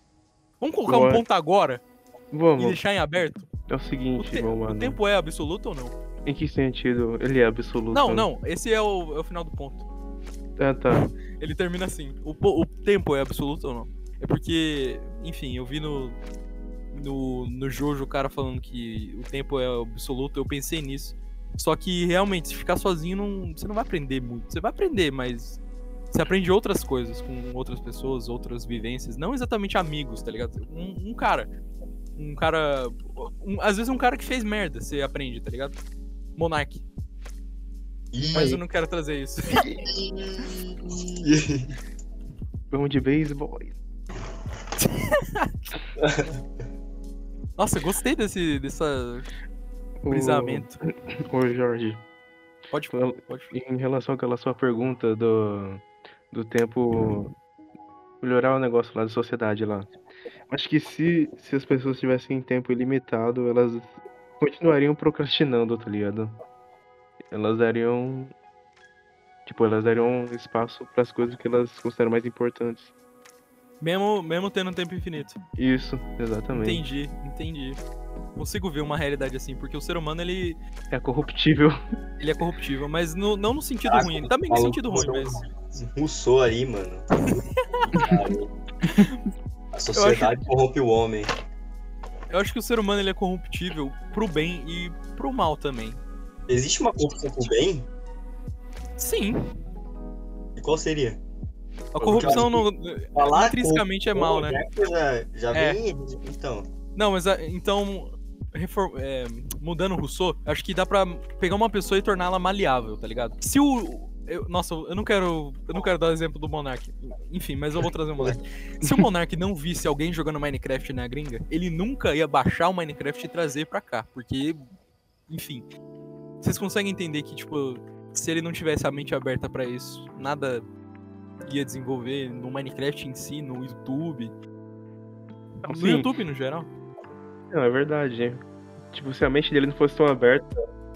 Vamos colocar um Bora. ponto agora Tá e Vamos. deixar em aberto? É o O, seguinte, te- meu o mano. tempo é absoluto ou não? Em que sentido? Ele é absoluto. Não, né? não, esse é o, é o final do ponto. Ah, tá. Ele termina assim. O, po- o tempo é absoluto ou não? É porque, enfim, eu vi no, no, no Jojo o cara falando que o tempo é absoluto, eu pensei nisso. Só que realmente, se ficar sozinho, não, você não vai aprender muito. Você vai aprender, mas você aprende outras coisas com outras pessoas, outras vivências. Não exatamente amigos, tá ligado? Um, um cara. Um cara. um- às vezes um cara que fez merda, você aprende, tá ligado? Monark. Mas eu não quero trazer isso. Vamos de beisebol. Nossa, eu gostei desse dessa Ô- brisamento. Ô, Jorge, Pode, Fala- pode. em relação àquela sua pergunta do, do tempo melhorar o negócio lá da sociedade lá. Acho que se, se as pessoas tivessem tempo ilimitado, elas continuariam procrastinando, tá ligado? Elas dariam. Tipo, elas dariam espaço para as coisas que elas consideram mais importantes. Mesmo, mesmo tendo um tempo infinito. Isso, exatamente. Entendi, entendi. Consigo ver uma realidade assim, porque o ser humano ele, É corruptível. ele é corruptível, mas no- não no sentido Ah, Tá ruim. Ele também no maluco, sentido ruim, não. mas. Russou aí, mano. A sociedade corrompe o homem. Eu acho que o ser humano ele é corruptível pro bem e pro mal também. Existe uma corrupção pro bem? Sim, E qual seria? a corrupção não, Falar intrinsecamente é mal, né? Já, já É. vem. Então. Não, mas a- então, reform- é, mudando o Rousseau, acho que dá pra pegar uma pessoa e torná-la maleável, tá ligado? Se o. eu- nossa, eu não quero. Eu não quero dar o exemplo do Monark. Enfim, mas eu vou trazer o Monark. Se o Monark não visse alguém jogando Minecraft na gringa, ele nunca ia baixar o Minecraft e trazer pra cá. Porque. Enfim. Vocês conseguem entender que, tipo, se ele não tivesse a mente aberta pra isso, nada ia desenvolver no Minecraft em si, no YouTube. Não, No sim. YouTube, no geral. Não, é verdade. Tipo, se a mente dele não fosse tão aberta,